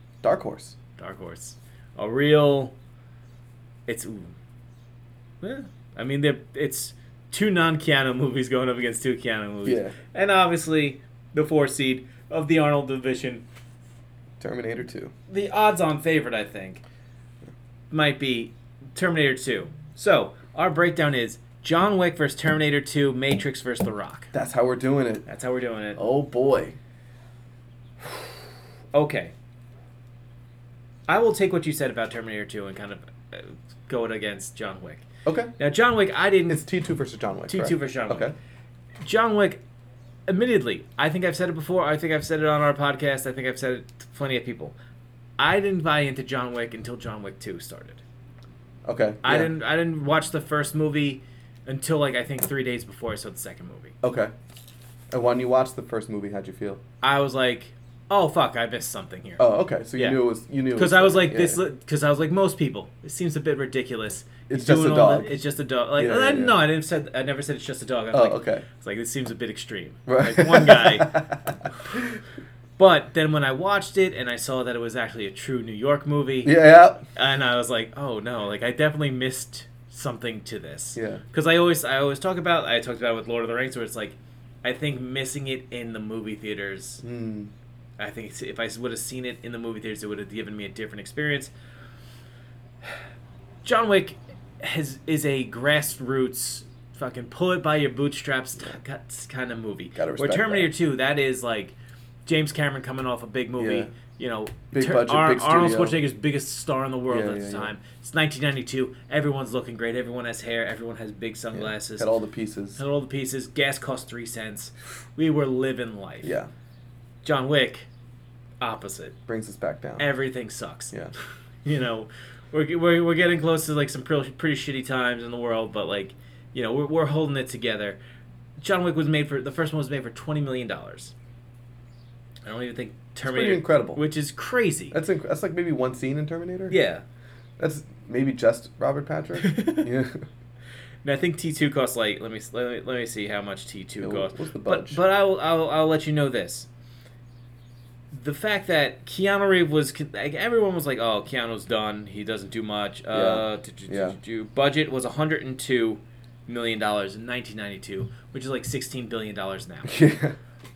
Dark horse. Dark Horse, a real. It's. Ooh, Eh, I mean, they're, it's two non-Keanu movies going up against two Keanu movies, Yeah. and obviously the four seed of the Arnold division. Terminator two. The odds-on favorite, I think, might be Terminator Two. So our breakdown is John Wick versus Terminator Two, Matrix versus The Rock. That's how we're doing it. That's how we're doing it. Oh boy. Okay. I will take what you said about Terminator 2 and kind of uh, go it against John Wick. Okay. Now, John Wick, I didn't. It's T two versus John Wick. T2 correct? versus John Wick. Okay. John Wick, admittedly, I think I've said it before. I think I've said it on our podcast. I think I've said it to plenty of people. I didn't buy into John Wick until John Wick 2 started. Okay. I yeah. didn't. I didn't watch the first movie until like I think three days before I saw the second movie. Okay. And when you watched the first movie, how'd you feel? I was like, "Oh fuck, I missed something here." Oh, okay. So you Yeah. knew it was. You knew. it Because I was like yeah, this, yeah. because I was like most people. It seems a bit ridiculous. It's You're just doing a all dog. it's just a dog. Like Yeah, I, yeah, yeah. no, I didn't said I never said it's just a dog. I was Oh, like, okay. It's like this seems a bit extreme. Right. Like one guy. but then when I watched it and I saw that it was actually a true New York movie, yeah. and I was like, oh no, like I definitely missed something to this. Yeah. Because I always I always talk about I talked about it with Lord of the Rings where it's like, I think missing it in the movie theaters Mm, I think it's- if I would have seen it in the movie theaters, it would have given me a different experience. John Wick has, is a grassroots, fucking pull it by your bootstraps t- cuts kind of movie. Gotta Where respect Terminator that. 2, that is like James Cameron coming off a big movie. Yeah. You know, Big budget, big Arnold studio. Schwarzenegger's biggest star in the world Yeah, at yeah, the yeah. time. It's 1992. Everyone's looking great. Everyone has hair. Everyone has big sunglasses. Had all the pieces. Had all the pieces. Gas cost three cents. We were living life. Yeah. John Wick, opposite. Brings us back down. Everything sucks. Yeah. You know, we're, we're, we're getting close to like some pretty, pretty shitty times in the world, but like, you know, we're, we're holding it together. John Wick was made for the first one was made for twenty million dollars. I don't even think Terminator, incredible. which is crazy. That's inc- that's like maybe one scene in Terminator. yeah, That's maybe just Robert Patrick. yeah. and I think T two costs like let me let me, let me see how much T two Yeah, what- costs. what's the but budge? but I'll, I'll I'll let you know this. The fact that Keanu Reeves was con- like everyone was like, oh, Keanu's done. He doesn't do much. Uh, Yeah. do- do- do- Yeah. do- do. budget was 102 million dollars in 1992, which is like 16 billion dollars now. Yeah.